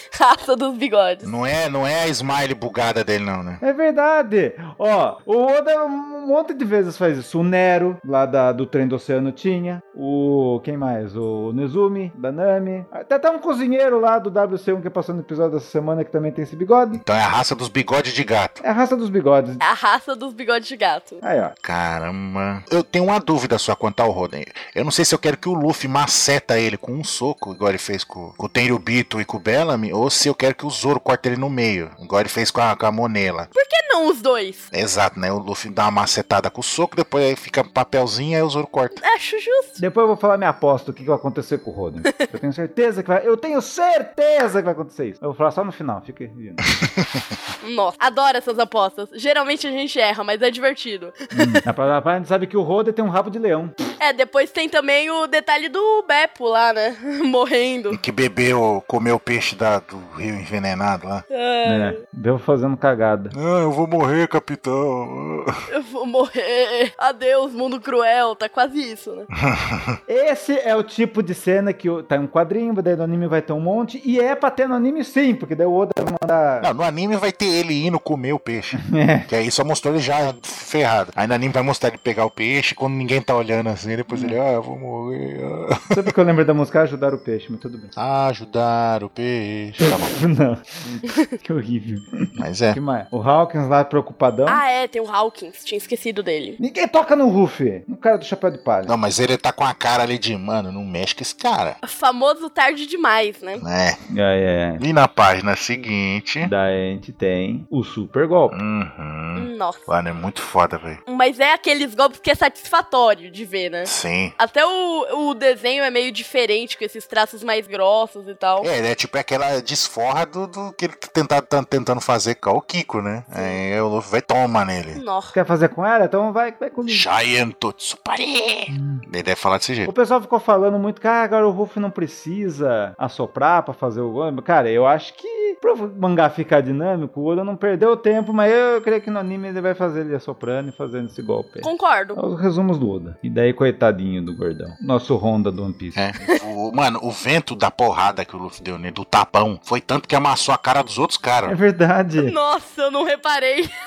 Raça dos bigodes. Não é, não é a smile bugada dele, não, né? É verdade. Ó, o Oda um monte de vezes faz isso. O Nero, lá da- do trem do oceano, tinha. O. Quem mais? O Nezumi, da Nami. Até até um cozinheiro lá do WC1 que passou no episódio dessa semana que também tem esse bigode. Então é a raça dos bigodes de gato. É a raça dos bigodes. A raça dos bigodes de gato. Aí, ó. Caramba. Eu tenho uma dúvida só quanto ao Roden. Eu não sei se eu quero que o Luffy maceta ele com um soco, igual ele fez com, com o Tenryubito e com o Bellamy, ou se eu quero que o Zoro corte ele no meio, igual ele fez com a, com a Monela. Por que não os dois? Exato, né? O Luffy dá uma macetada com o soco, depois aí fica papelzinho, aí o Zoro corta. Acho justo. Depois eu vou falar minha aposta, o que, que vai acontecer com o Roden. Eu tenho certeza que vai. Eu tenho certeza que vai acontecer isso. Eu vou falar só no final, fica aí. Nossa, adoro essas apostas. Geralmente a gente erra, mas é divertido. Na próxima página a gente sabe que o Roden tem um rabo de leão. É, depois tem também o detalhe do Beppo lá, né? Morrendo. Que bebeu, comeu o peixe da- do rio envenenado lá. É, É, deu fazendo cagada. Ah, eu vou morrer, capitão. Eu vou morrer. Adeus, mundo cruel. Tá quase isso, né? Esse é o tipo de cena que o- tá em um quadrinho, daí no anime vai ter um monte, e é pra ter no anime sim, porque daí o Oda vai mandar. Não, no anime vai ter ele indo comer o peixe. É. Que aí só mostrou ele já ferrado. Aí no anime vai mostrar ele pegar o peixe quando ninguém tá olhando assim. Depois ele, ah, eu vou morrer. ah. Sabe porque eu lembro da música Ajudar o Peixe, mas tudo bem. Ajudar o peixe. Tá bom. Não. que horrível. Mas é. Que mais? O Hawkins lá preocupadão. Ah, é, tem o Hawkins. Tinha esquecido dele. Ninguém toca no Ruffy, no cara do chapéu de palha. Não, mas ele tá com a cara ali de, mano, não mexe com esse cara. Famoso tarde demais, né? É. É, E na página seguinte. Daí a gente tem o super golpe. Uhum. Nossa. Mano, é muito foda, velho. Mas é aqueles golpes que é satisfatório de ver, né? Sim. Até o, o desenho é meio diferente, com esses traços mais grossos e tal. É, ele é tipo aquela desforra do, do que ele tá tentado- tá tentando fazer com o Kiko, né? Aí o Luffy vai toma nele. Nossa. Quer fazer com ela? Então vai, vai comigo. Giant Totsupari! Ele deve falar desse O jeito. pessoal ficou falando muito que ah, agora o Ruff não precisa assoprar pra fazer o gol. Cara, eu acho que pro mangá ficar dinâmico, o Oda não perdeu tempo, mas eu creio que no anime ele vai fazer ele assoprando e fazendo esse golpe. Concordo. É Os resumos do Oda. E daí, coitadinho do gordão. Nosso Honda do One Piece. É. O- mano, o vento da porrada que o Luffy deu nele, do tapão, foi tanto que amassou a cara dos outros É caras. verdade. Nossa, eu não reparei.